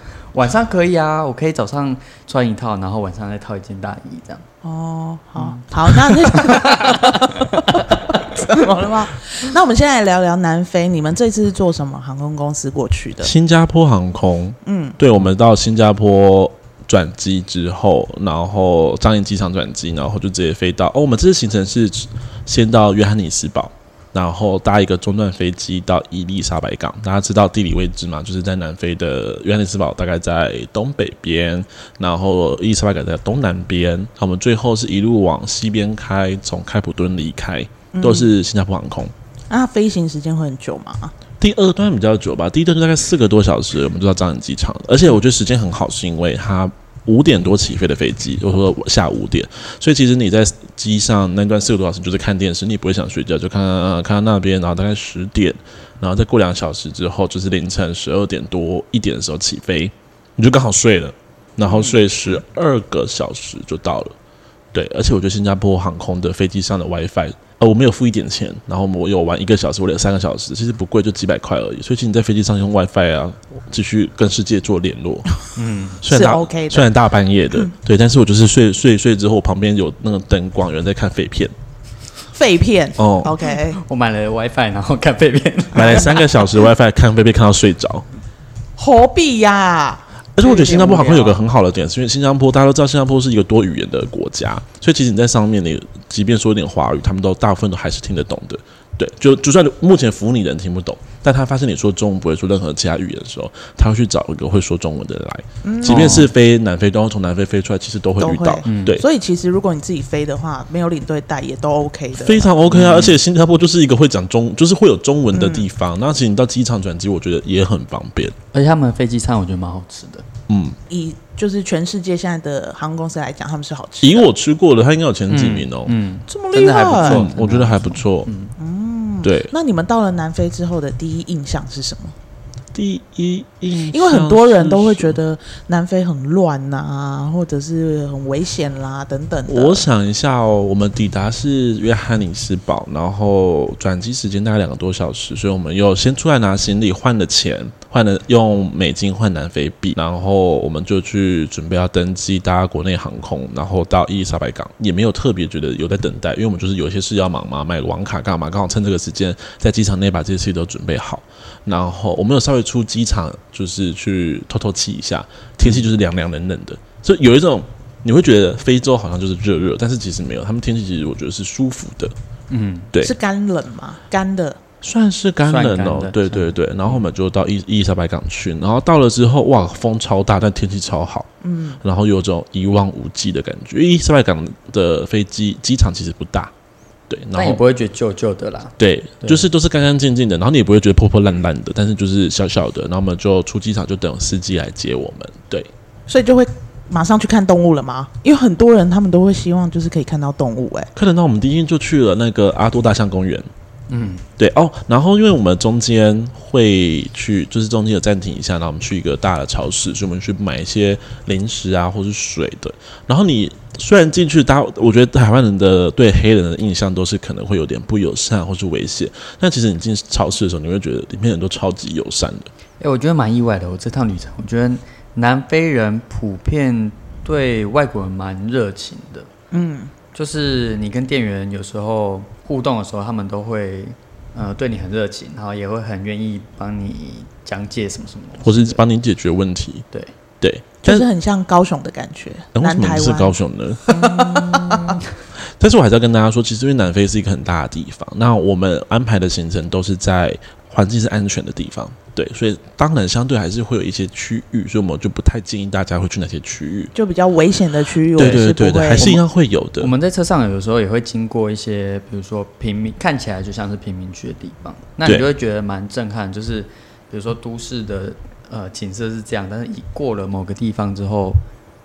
晚上可以啊，我可以早上穿一套，然后晚上再套一件大衣这样。哦，好嗯好，那 那怎么了吗？那我们现在来聊聊南非，你们这次是坐什么航空公司过去的？新加坡航空，嗯，对，我们到新加坡转机之后，然后樟宜机场转机，然后就直接飞到哦，我们这次行程是先到约翰尼斯堡。”然后搭一个中段飞机到伊丽莎白港，大家知道地理位置嘛？就是在南非的约翰内斯堡大概在东北边，然后伊丽莎白港在东南边。我们最后是一路往西边开，从开普敦离开，都是新加坡航空。啊，飞行时间会很久吗？第二段比较久吧，第一段就大概四个多小时，我们就到樟宜机场了。而且我觉得时间很好，是因为它五点多起飞的飞机，我说下午五点，所以其实你在机上那段四个多小时就是看电视，你也不会想睡觉，就看看看那边，然后大概十点，然后再过两小时之后就是凌晨十二点多一点的时候起飞，你就刚好睡了，然后睡十二个小时就到了。对，而且我觉得新加坡航空的飞机上的 WiFi，呃，我没有付一点钱，然后我有玩一个小时，我有三个小时，其实不贵，就几百块而已。所以其实你在飞机上用 WiFi 啊，继续跟世界做联络，嗯，虽然大是 OK 的嗯虽然大半夜的，对，但是我就是睡睡睡之后，我旁边有那个灯光，有人在看废片，废片哦，OK，我买了 WiFi，然后看背面，买了三个小时 WiFi 看废片，看到睡着。何必呀、而且我觉得新加坡航空有个很好的点，是因为新加坡大家都知道，新加坡是一个多语言的国家，所以其实你在上面，你即便说一点华语，他们都大部分都还是听得懂的。对，就就算目前服务你的人听不懂，但他发现你说中文不会说任何其他语言的时候，他会去找一个会说中文的人来。即便是飞南非，然后从南非飞出来，其实都会遇都到会。对，所以其实如果你自己飞的话，没有领队带也都 OK 的。非常 OK 啊！而且新加坡就是一个会讲中，就是会有中文的地方。那其实你到机场转机，我觉得也很方便。 而且他们的飞机餐我觉得蛮好吃的，嗯，以就是全世界现在的航空公司来讲，他们是好吃以的，我吃过的，它应该有前几名哦。嗯，这么真厉的还不害。错嗯，我觉得还不错。嗯，对，那你们到了南非之后的第一印象是什么？第一因为很多人都会觉得南非很乱呐、或者是很危险啦等等的。我想一下哦，我们抵达是约翰尼斯堡，然后转机时间大概两个多小时，所以我们又先出来拿行李，换了钱，换了用美金换南非币，然后我们就去准备要登机搭国内航空，然后到伊丽莎白港，也没有特别觉得有在等待，因为我们就是有一些事要忙嘛，买网卡干嘛，刚好趁这个时间在机场内把这些事情都准备好，然后我们有稍微出机场，就是去透透气一下，天气就是凉凉冷冷的，所以有一种。你会觉得非洲好像就是热热，但是其实没有，他们天气其实我觉得是舒服的，嗯，对是干冷嘛？干的，算是干冷算哦干。的对对对，然后我们就到伊伊丽莎白港去，然后到了之后，哇，风超大，但天气超好，嗯，然后有种一望无际的感觉。因为伊丽莎白港的飞机机场其实不大，对，然但也后不会觉得旧旧的啦。对，对就是都是干干净净的，然后你也不会觉得破破烂烂的，但是就是小小的。然后我们就出机场就等司机来接我们，对。所以就会马上去看动物了吗？因为很多人他们都会希望就是可以看到动物、哎，可能到我们第一天就去了那个阿多大象公园。嗯，对哦，然后因为我们中间会去，就是中间有暂停一下，然后我们去一个大的超市，所以我们去买一些零食啊，或是水的。然后你虽然进去，大家我觉得台湾人的对黑人的印象都是可能会有点不友善或是危险，但其实你进超市的时候，你会觉得里面人都超级友善的。哎、我觉得蛮意外的。我这趟旅程，我觉得南非人普遍对外国人蛮热情的，嗯，就是你跟店员有时候互动的时候，他们都会呃对你很热情，然后也会很愿意帮你讲解什么什么东西或是帮你解决问题。对对，就但是很像高雄的感觉，哎为什南么台不是湾。嗯高雄呢？ 但是我还是要跟大家说，其实因为南非是一个很大的地方，那我们安排的行程都是在环境是安全的地方，对，所以当然相对还是会有一些区域，所以我们就不太建议大家会去那些区域。就比较危险的区域，对我也对是不对的，会还是一样会有的我。们在车上有时候也会经过一些，比如说贫民，看起来就像是贫民区的地方，那你对就会觉得蛮震撼。就是比如说都市的呃景色是这样，但是一过了某个地方之后，